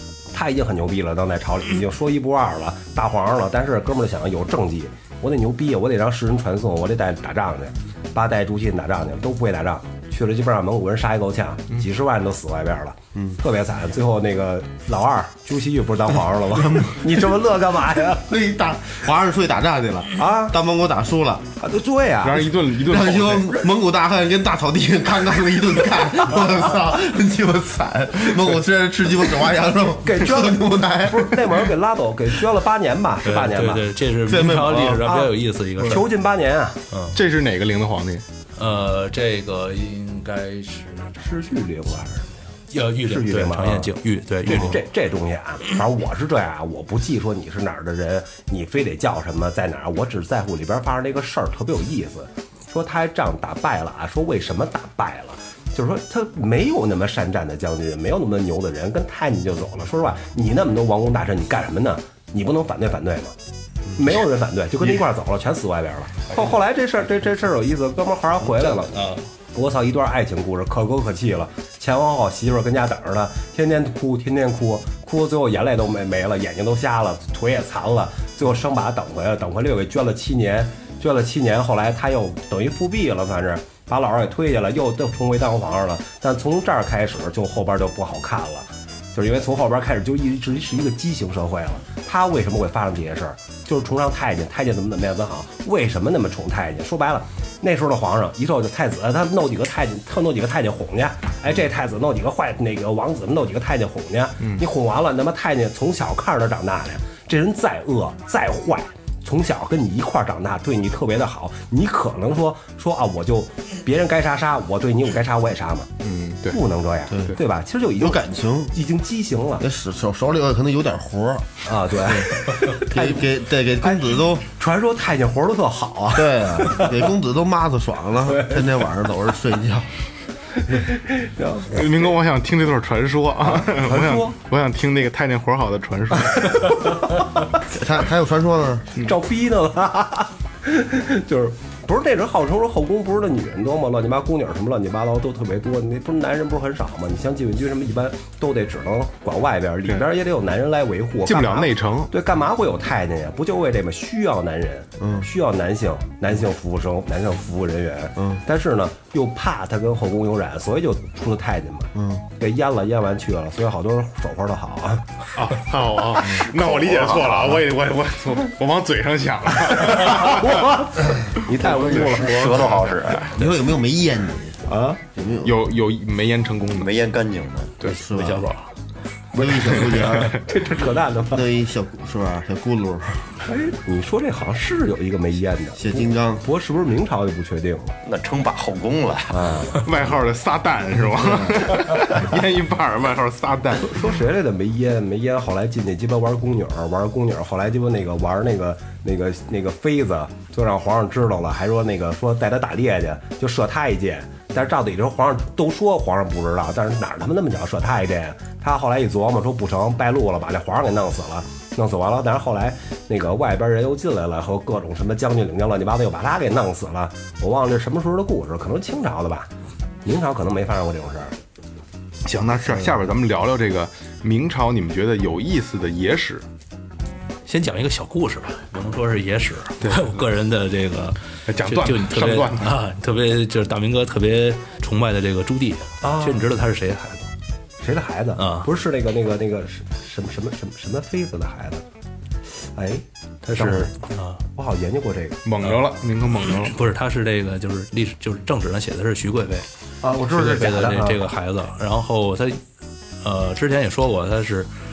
他已经很牛逼了，当在朝里已经说一不二了，大皇上了。但是哥们儿就想有政绩，我得牛逼，啊我得让世人传颂，我得带打仗去，八代朱祁打仗去了，都不会打仗，去了基本上蒙古人杀一够呛，几十万都死外边了，嗯，特别惨。最后那个老二朱祁钰不是当皇上了吗？ 你这么乐干嘛呀？那一打皇上出去打仗去了啊大蒙古打输了，啊，就对呀、让人一顿一顿让吼一呗。帮蒙古大汉跟大草地 上刚刚的一顿 干，我操，真鸡巴惨！蒙古虽然吃鸡巴手挖羊肉，给捐了牛奶不，是那会儿给拉走，给捐了八年吧，是对八年吧？对对，这是明朝历史上比较有意思的一个事儿。囚禁八年啊，这是哪个陵的皇帝？呃，这个应该是失去掠过还是？要玉是玉陵对陵吧常彦景玉对玉陵这这东西啊，反正我是这样啊，我不记说你是哪儿的人，你非得叫什么，在哪儿，我只在乎里边发生这个事儿特别有意思。说他还仗打败了啊，说为什么打败了？就是说他没有那么善战的将军，没有那么牛的人，跟太监就走了。说实话，你那么多王公大臣，你干什么呢？你不能反对反对吗？没有人反对，就跟他一块儿走了，全死外边了。后后来这事儿，这这事儿有意思，哥们儿后来回来了。我操，一段爱情故事，可歌可泣了。前皇后媳妇儿跟家等着他，天天哭，天天哭，哭到最后眼泪都没没了，眼睛都瞎了，腿也残了，最后生把他等回来，等回来又给捐了七年，捐了七年，后来他又等于复辟了，反正把老二给推下了，又又重回当皇上了。但从这儿开始，就后边就不好看了。就是因为从后边开始就一直是一个畸形社会了。他为什么会发生这些事儿？就是崇尚太监，太监怎么怎么样怎么好？为什么那么崇太监？说白了，那时候的皇上一受就太子，他弄几个太监，他弄几个太监哄去，哎，这太子弄几个坏那个王子弄几个太监哄去，你哄完了，那么太监从小看着他长大的，这人再恶再坏。从小跟你一块儿长大，对你特别的好，你可能说说啊，我就别人该杀杀，我对你我该杀我也杀嘛，嗯，对，不能这样，对吧？其实就已经有感情，已经畸形了那手手手里头可能有点活 儿，啊！对，给给对给公子都传说太监活儿都特好 啊，对啊， 给公子都妈子爽了，天天晚上走着睡觉。明哥，我想听这段传说 啊，我传说想我想听那个太监活好的传 说。还还有传说呢，照逼呢吧？就是不是那人号称说后宫不是那女人多吗？乱七八姑娘什么乱七八糟都特别多，你不是男人不是很少吗？你像禁卫军什么一般都得只能管外边，里边也得有男人来维护，进不了干嘛内城对，干嘛会有太监呀？不就为这么需要男人，嗯，需要男性，男性服务生，男性服务人员，嗯，但是呢，又怕他跟后宫有染，所以就出的太监嘛，嗯，给阉了，阉完去了，所以好多人手活儿特好啊。 啊好啊，那我理解错了 啊，我也我也我我我往嘴上想了。你太无辜了，舌头好使，你说有没有没烟你？ 有有没腌成功的，没腌干净的。对，是吧？小狗，有一小姑 娘，这这扯淡的吧？有一小姑是吧？小咕噜，你说这好像是有一个没烟的，小金刚，不过是不是明朝就不确定了。那称霸后宫了，外号的撒旦是 吗？腌一半儿，外号撒旦。说谁来的没烟？没烟，后来进去鸡巴玩宫女儿，玩宫女儿，后来鸡巴那个玩那个那个那个妃子，就让皇上知道了，还说那个说带他打猎去，就射他一箭。但是照理说，皇上都说皇上不知道，但是哪儿他妈那么巧射他一箭呀？他后来一琢磨，说不成，败露了，把这皇上给弄死了。弄死完了，但是后来那个外边人又进来了，和各种什么将军领将乱七八糟，又把他给弄死了。我忘了这什么时候的故事，可能是清朝的吧，明朝可能没发生过这种事儿。行，那下下边咱们聊聊这个明朝，你们觉得有意思的野史。先讲一个小故事吧，不能说是野史，我个人的这个讲就段子就你特别上段子啊，特别就是大明哥特别崇拜的这个朱棣啊其实你知道他是谁的孩子吗？谁的孩子啊不是是那个那个那个什什么什么什么什么妃子的孩子？哎，他等会是儿啊，我好像研究过这个蒙着了，嗯明哥蒙着了。不是，他是这个就是历史就是正史上写的是徐贵妃，啊，我知道徐这贵是假妃的的这啊这个孩子，然后他呃之前也说过，他是